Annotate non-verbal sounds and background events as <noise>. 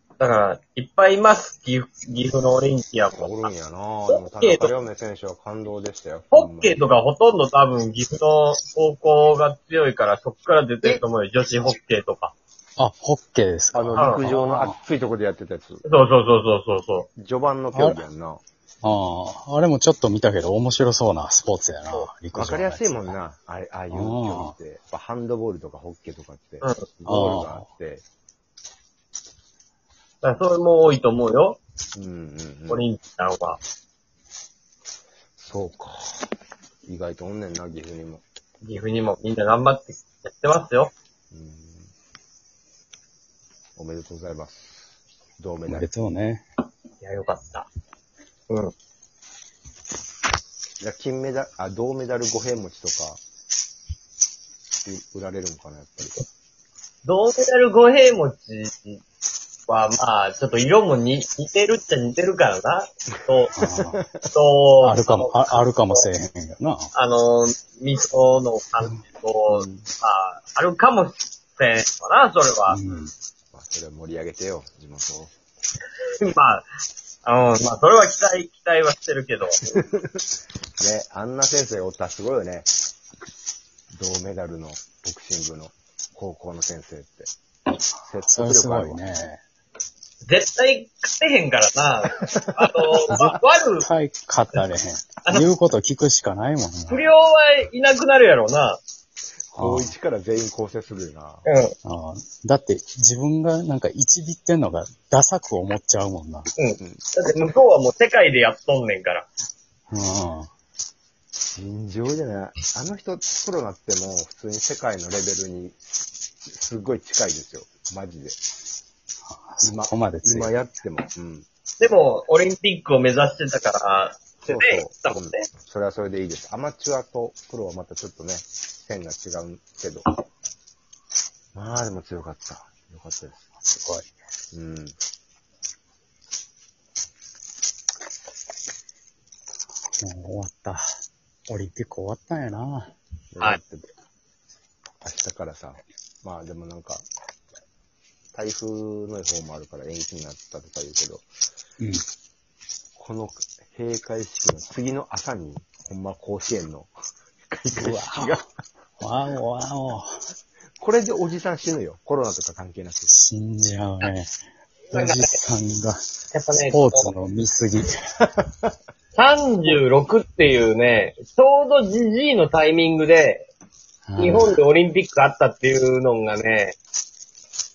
だから、いっぱいいます。岐阜、岐阜のオリンピアンおも。るんやなぁ。でもホッ田ケーと中亮明選手は感動でしたよ。ホッケーとかほとんど多分岐阜の高校が強いからそっから出てると思うよ。女子ホッケーとか。あ、ホッケーですあか。の、陸上の熱いとこでやってたやつ。そうそうそうそうそう序盤の競技やんな。ああ、あれもちょっと見たけど面白そうなスポーツやな。陸上のわやつかりやすいもん。な。あれ、ああいう競技って。やっぱハンドボールとかホッケーとかっうてん。ゴールがあって。だからそれも多いと思うよ。うんうんオうん。リンピアンは。そうか。意外とおんねんな、岐阜にも。岐阜にもみんな頑張ってやってますよ。うんおめでとうございます。銅おメダめルで。とうね。いや、よかった。うん。いや、金メダル、あ、銅メダル五平餅とか、う売られるのかな、やっぱり。銅メダル五平餅は、まあ、ちょっと色もに似てるっちゃ似てるからな。と、あと、 <laughs> ああるかも、ああるかもせえへんよな。あの、味噌の感じと、まあ、あるかもしれんわな、それはう。ん。まあ、それは盛り上げてよ、地元を。まあ、うん、まあ、それは期待、期待はしてるけど。ね、あんな先生おったらすごいよね。銅メダルのボクシングの高校の先生って。説それ得す力あごるいわ。ね。絶対勝てへんからな。あの、まあ、悪、はい、勝たれへん。言うこと聞くしかないもん不ね。良はいなくなるやろうな。高一から全員構成するよな。うん。うん。ああだって自分がなんか一ビってんのがダサく思っちゃうもんだな。って向こうはもう世界でやっとんねんから。うん。尋常じゃない。あの人、プロなっても、普通に世界のレベルに、すっごい近いですよ。マジで。そこまでつい今やっても。うん。でも、オリンピックを目指してたから、そうね言ったそう。もんねうんそれはそれでいいです。アマチュアとプロはまたちょっとね、線が違うけど。まあでも強かった。よかったですごい。す。うん。もう終わった。オリンピック終わったんやな。はいだって。明日からさ、まあでもなんか、台風の方もあるから延期になったとか言うけど、うん。この閉会式の次の朝に、ほんま甲子園の <laughs> 開会式が、わおわお。これでおじさん死ぬよ。コロナとか関係なく。死んじゃうね。おじさんが、スやっぱね、ポーツの見すぎ。 36っていうね、ちょうどじじいのタイミングで、日本でオリンピックあったっていうのがね、